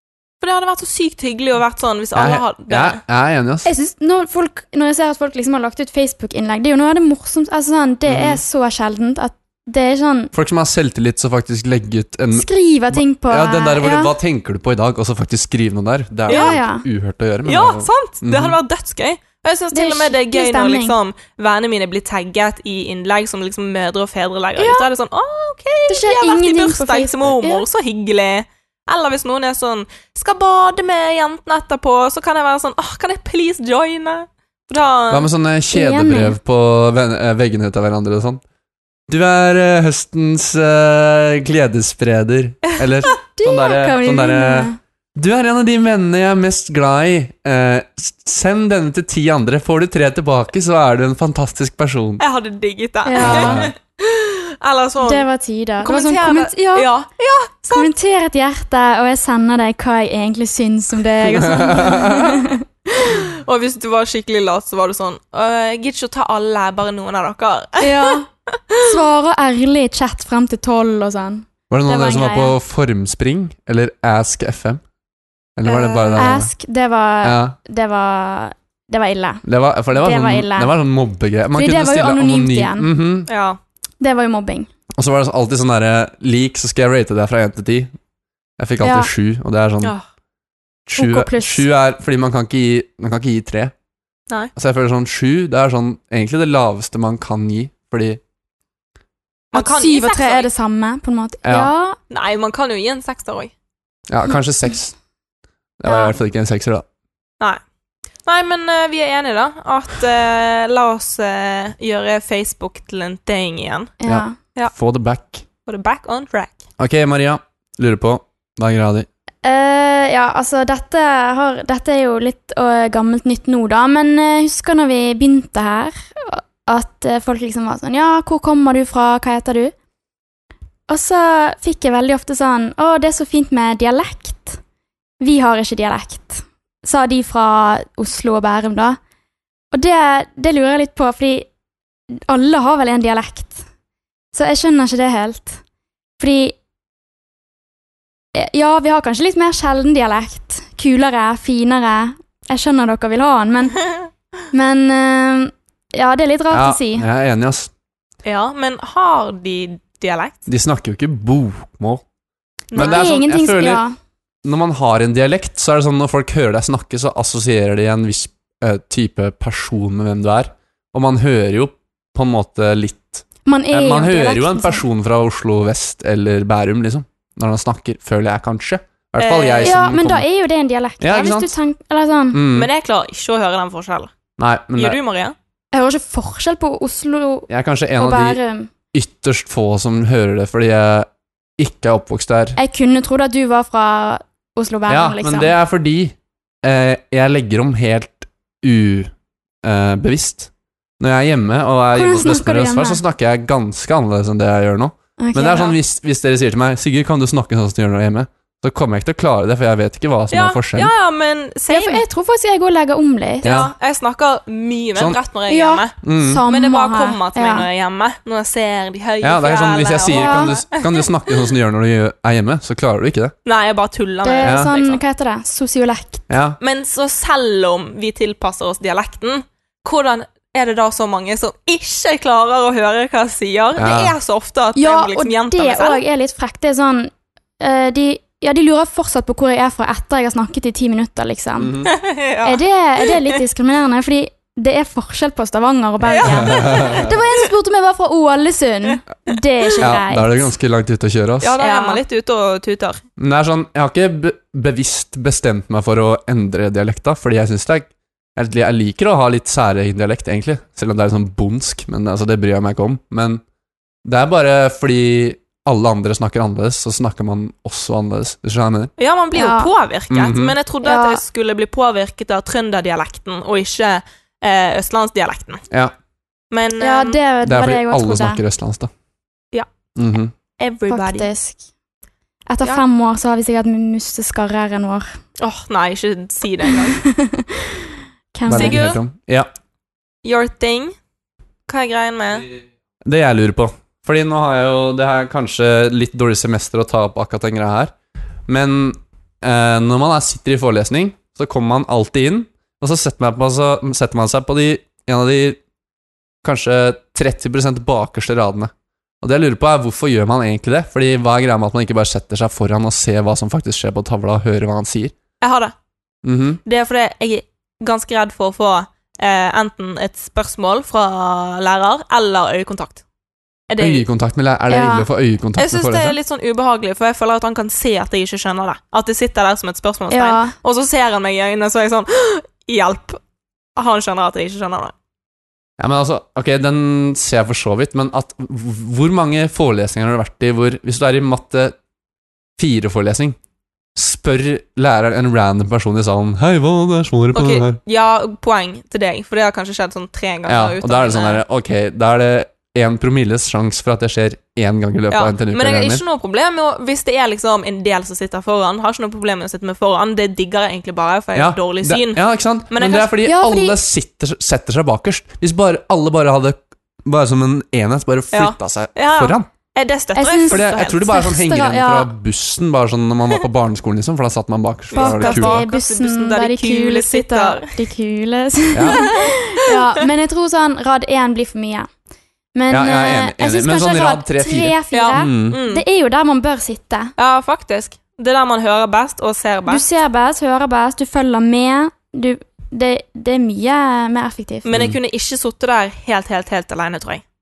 For det hadde vært så sykt hyggelig å vært sånn hvis alle Jeg, hadde jeg, jeg er enig, ass. Jeg synes når, folk, når jeg ser at folk liksom har lagt ut Facebook-innlegg, det er jo noe av det morsomste altså sånn, Det Mm. er så sjeldent at det er sånn Folk som har selvtillit, som faktisk legger ut en Skriver ting på Mm. Ja, den der hvor du, ja. Hva tenker du på i dag? Og så faktisk skrive noe der. Det er jo Ja, ja. uhørt å gjøre. men Ja, det er jo- sant? Det Mhm. hadde vært dødsgøy. Og jeg syns Det er til og med det er gøy skikkelig når stemning. liksom vennene mine blir tagget i innlegg som liksom mødre og fedre legger ut. Da er det sånn Å, OK, Det vi skjer har vært i ingenting på bursdag til Facebook. mormor, Ja. så hyggelig. Eller hvis noen er sånn Skal bade med jentene etterpå, så kan jeg være sånn Åh, kan jeg please joine? Da Hva med sånne kjedebrev på ven- eh, veggene til hverandre og sånn? Du er eh, høstens eh, gledesspreder. Eller Det sånn derre kan vi sånn der, begynne med. Du er en av de mennene jeg er mest glad i. Eh, s- send denne til ti andre. Får du tre tilbake, så er du en fantastisk person. Eh, Jeg hadde digget det. Ja. Eller sånn Det var tider. Det var sånn, Kommenter komment, det. ja, ja. kommenter et hjerte, og jeg sender deg hva jeg egentlig syns om deg. Og sånn. Og hvis du var skikkelig lat, så var det sånn «Øh, Jeg gidder ikke å ta alle, bare noen av dere. ja. Svarer ærlig i chat frem til tolv og sånn. Var det noen Det av var dere en som var på Formspring eller Ask FM? Eller var det bare det? Eh, Ask, det var, Ja, det var, det var ille. det var, for det var, Det var sånn, ille. det var sånn mobbegreie. Man Fordi kunne det var jo stille anonymt anonym- igjen. Mhm. Ja. Det var jo mobbing. Og så var det alltid sånn derre Lik, så skal jeg rate deg fra 1 til 10 Jeg fikk Ja. alltid 7 Og det er sånn Ja. 7, OK pluss. er Fordi man kan ikke gi Man kan ikke gi 3 Nei. Så jeg føler sånn 7 Det er sånn Egentlig det laveste man kan gi Fordi Man At kan gi syv og tre sekser. er det samme, på en måte. Ja. Ja, Nei, man kan jo gi en sekser òg. Ja, Mhm. kanskje 6 Det var i Ja. hvert fall ikke en 6er da Nei, men eh, vi er enige, da. At eh, la oss eh, gjøre Facebook til en thing igjen. ja. Ja. Ja. Få det back Få det back on track. Ok, Maria Lurer på Hva er greia di? Eh, ja, altså dette, har, dette er jo litt eh, gammelt nytt nå, da. Men eh, husker når vi begynte her, at eh, folk liksom var sånn Ja, hvor kommer du fra? Hva heter du? Og så fikk jeg veldig ofte sånn Å, det er så fint med dialekt. Vi har ikke dialekt, sa de fra Oslo og Bærum, da. Og det, det lurer jeg litt på, fordi alle har vel en dialekt. Så jeg skjønner ikke det helt. Fordi Eh, Ja, vi har kanskje litt mer sjelden dialekt. Kulere, finere. Jeg skjønner dere vil ha den, men, men eh, Ja, det er litt rart Ja, å si. jeg er enig ass ja, men har de dialekt? De snakker jo ikke bokmål Nei. Men det er sånn Jeg ingenting som- føler ja. når man har en dialekt, så er det sånn når folk hører deg snakke, så assosierer de en viss eh, type person med hvem du er. Og man hører jo på en måte litt Man, er Eh, Man jo hører jo dialekten liksom. en sin. person fra Oslo vest eller Bærum, liksom, når han snakker, føler jeg kanskje. I hvert fall Eh, jeg som Ja, men da kommer- er jo det en dialekt. Ja, da, ikke hvis du tenker, eller sånn. mm, Men jeg klarer ikke å høre den forskjellen. Nei, men Gjør det, du, Maria? Jeg hører ikke forskjell på Oslo jeg er kanskje en og av de Bærum. ytterst få som hører det fordi jeg ikke er oppvokst der. Jeg kunne trodd at du var fra Oslo og Bærum, Ja, liksom. men det er fordi eh, jeg legger om helt ubevisst. Når jeg er hjemme og er Hvordan hjemme hos snakker du bestemor og bestefar, så hjemme? snakker jeg ganske annerledes enn det jeg gjør nå. Ok, Men det er sånn, ja. hvis, hvis dere sier til meg 'Sigurd, kan du snakke sånn som du gjør når du er hjemme?' Så kommer jeg ikke til å klare det, for jeg vet ikke hva som Ja, er ja, forskjellen. ja, men ja, for same. Jeg tror faktisk jeg òg legger om litt. Ja. Ja, jeg snakker mye mer Sånn. bredt når jeg er Ja. hjemme. Mm. Samme Men det bare her. kommer til meg Ja. når jeg er hjemme. Når jeg ser de høye Ja, det er sånn, Hvis jeg sier fjellene og- kan du, 'Kan du snakke sånn som du gjør når du gjør- er hjemme', så klarer du ikke det. Nei, jeg bare tuller med Det er Ja. sånn, liksom. hva heter det? Sosiolekt. Ja, Men så selv om vi tilpasser oss dialekten, hvordan er det da så mange som ikke klarer å høre hva jeg sier? Det Ja. er så ofte at Ja, jeg må liksom og gjenta meg det selv. òg er litt frekt. Det er sånn eh, de, Ja, de lurer fortsatt på hvor jeg er fra etter jeg har snakket i ti minutter, liksom. Mm. ja. er, det, er det litt diskriminerende? Fordi det er forskjell på Stavanger og Bergen. Det var en som spurte om jeg var fra Ålesund. Det er ikke ja greit. Da er du ganske langt ute å kjøre. Ass. ja, da Ja. er man litt ute og tuter. Men det er sånn, jeg har ikke be bevisst bestemt meg for å endre dialekta, fordi jeg synes det er jeg, jeg liker å ha litt særegen dialekt, egentlig, selv om det er sånn bondsk, men altså, det bryr jeg meg ikke om. Men det er bare fordi alle andre snakker annerledes, så snakker man også annerledes. Hvis du skjønner hva jeg mener? Ja, man blir Ja. jo påvirket, Mhm. men jeg trodde Ja. at jeg skulle bli påvirket av trønderdialekten og ikke eh, østlandsdialekten. Ja, Men Ja, eh, det, det er det, var det fordi jeg alle også trodde. snakker østlands, da. Ja. Mhm. everybody Åh, Faktisk. Etter Ja. fem år så har vi sikkert mistet skarreren vår. nei, ikke si det engang. Hvem Bare vet? Sigurd? helt om. Ja. Your thing. Hva er greien med Det jeg lurer på. Fordi nå har jeg jo Det her er kanskje litt dårlig semester å ta opp akkurat den greia her. Men eh, når man er, sitter i forelesning, så kommer man alltid inn, og så setter man, på, så setter man seg på de, en av de kanskje 30 bakerste radene. Og det jeg lurer på er Hvorfor gjør man egentlig det? Fordi Hva er greia med at man ikke bare setter seg foran og ser hva som faktisk skjer på tavla, og hører hva han sier? Jeg har det. Mhm. Det er fordi jeg er ganske redd for å få eh, enten et spørsmål fra lærer eller øyekontakt. Er det, Øyekontakt med lærer, Er det Ja. ille å få øyekontakt jeg med syns det er foreleseren? litt sånn ubehagelig, for jeg føler at han kan se at jeg ikke skjønner det. At det sitter der som et spørsmålstegn. Ja. Og så ser han meg i øynene, så er jeg sånn Hjelp! Han skjønner at jeg ikke skjønner det. Ja, men altså, ok, Den ser jeg for så vidt, men at, hvor mange forelesninger har du vært i hvor Hvis du er i matte 4-forelesning, spør læreren en random person i salen Hei, hva er det som er på Ok, det her? ja, poeng til deg, for det har kanskje skjedd sånn tre ganger. Ja, uten og da er det sånn at- der, Ok, da er det én promilles sjanse for at det skjer én gang i løpet Ja, av men jeg har NTNU-karrieren min. ikke noe problem med å, hvis det er liksom en del som sitter foran. Har ikke noe problem med å sitte med foran. Det digger jeg egentlig bare, for jeg Ja, har dårlig det- syn. Ja, ikke sant? Men jeg Men, det kan- er fordi Ja, fordi- alle sitter, setter seg bakerst. Hvis bare, alle bare hadde bare som en enhet bare Ja. flytta seg Ja. foran. Eh, Det støtter Jeg jeg, synes- For fullt det, og jeg helt. tror det bare er sånn Første henger gang, igjen ja. fra bussen, bare sånn når man var på barneskolen, liksom, for da satt man bakerst. for da var det Bakerst, kule. Bakerst i kule. bussen der de kule sitter. De kule Ja. ja, Men jeg tror sånn rad én blir for mye. Men Ja, jeg er eh, enig, enig. jeg syns Men kanskje sånn rad rad tre, fire. tre-fire Mm. Mm. Det er jo der man bør sitte. Ja, faktisk. Det er der man hører best og ser Du best. ser best, hører best, du følger med. Du, det, det er mye mer effektivt. Mm. Men jeg kunne ikke sittet der helt, helt, helt alene, tror jeg.